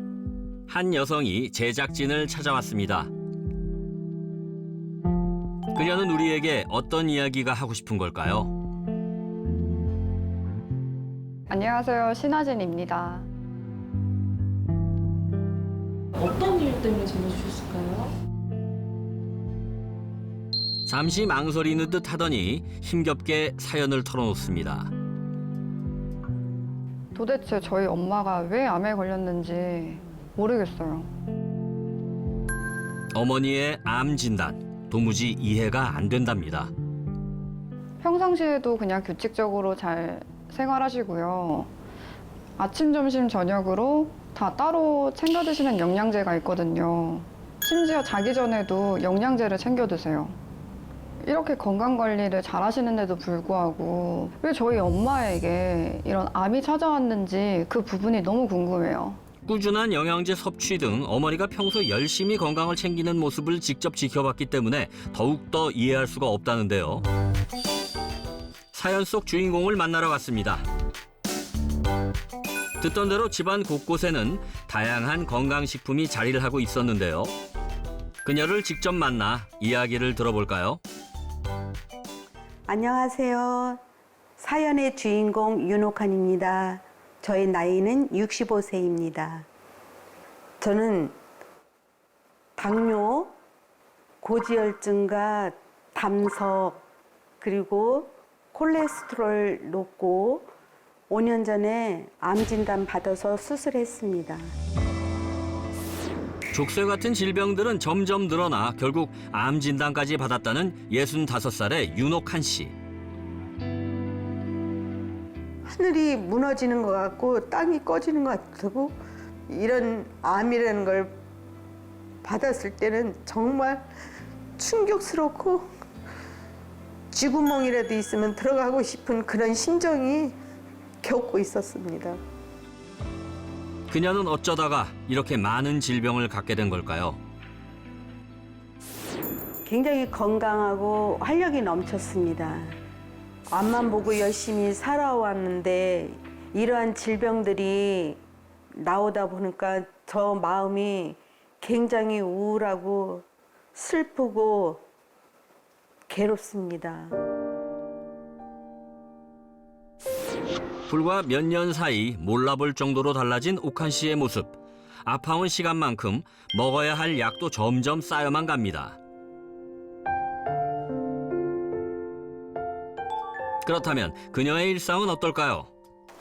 한 여성이 제작진을 찾아왔습니다. 그녀는 우리에게 어떤 이야기가 하고 싶은 걸까요? 안녕하세요. 신하진입니다. 어떤 일 때문에 전화 주셨을까요? 잠시 망설이는 듯 하더니 힘겹게 사연을 털어놓습니다. 도대체 저희 엄마가 왜 암에 걸렸는지 모르겠어요. 어머니의 암 진단 도무지 이해가 안 된답니다. 평상시에도 그냥 규칙적으로 잘 생활하시고요. 아침, 점심, 저녁으로 다 따로 챙겨 드시는 영양제가 있거든요. 심지어 자기 전에도 영양제를 챙겨 드세요. 이렇게 건강 관리를 잘 하시는데도 불구하고 왜 저희 엄마에게 이런 암이 찾아왔는지 그 부분이 너무 궁금해요. 꾸준한 영양제 섭취 등 어머니가 평소 열심히 건강을 챙기는 모습을 직접 지켜봤기 때문에 더욱더 이해할 수가 없다는데요. 사연 속 주인공을 만나러 갔습니다. 듣던 대로 집안 곳곳에는 다양한 건강식품이 자리를 하고 있었는데요. 그녀를 직접 만나 이야기를 들어볼까요? 안녕하세요. 사연의 주인공 윤옥한입니다. 저의 나이는 65세입니다. 저는 당뇨, 고지혈증과 담석, 그리고 콜레스테롤 높고 5년 전에 암 진단 받아서 수술했습니다. 족쇄 같은 질병들은 점점 늘어나 결국 암 진단까지 받았다는 65살의 윤옥한 씨. 하늘이 무너지는 것 같고 땅이 꺼지는 것 같고 이런 암이라는 걸 받았을 때는 정말 충격스럽고 쥐구멍이라도 있으면 들어가고 싶은 그런 심정이 겪고 있었습니다. 그녀는 어쩌다가 이렇게 많은 질병을 갖게 된 걸까요? 굉장히 건강하고 활력이 넘쳤습니다. 앞만 보고 열심히 살아왔는데 이러한 질병들이 나오다 보니까 저 마음이 굉장히 우울하고 슬프고 괴롭습니다. 불과 몇 년 사이 몰라볼 정도로 달라진 옥한 씨의 모습. 아파온 시간만큼 먹어야 할 약도 점점 쌓여만 갑니다. 그렇다면 그녀의 일상은 어떨까요?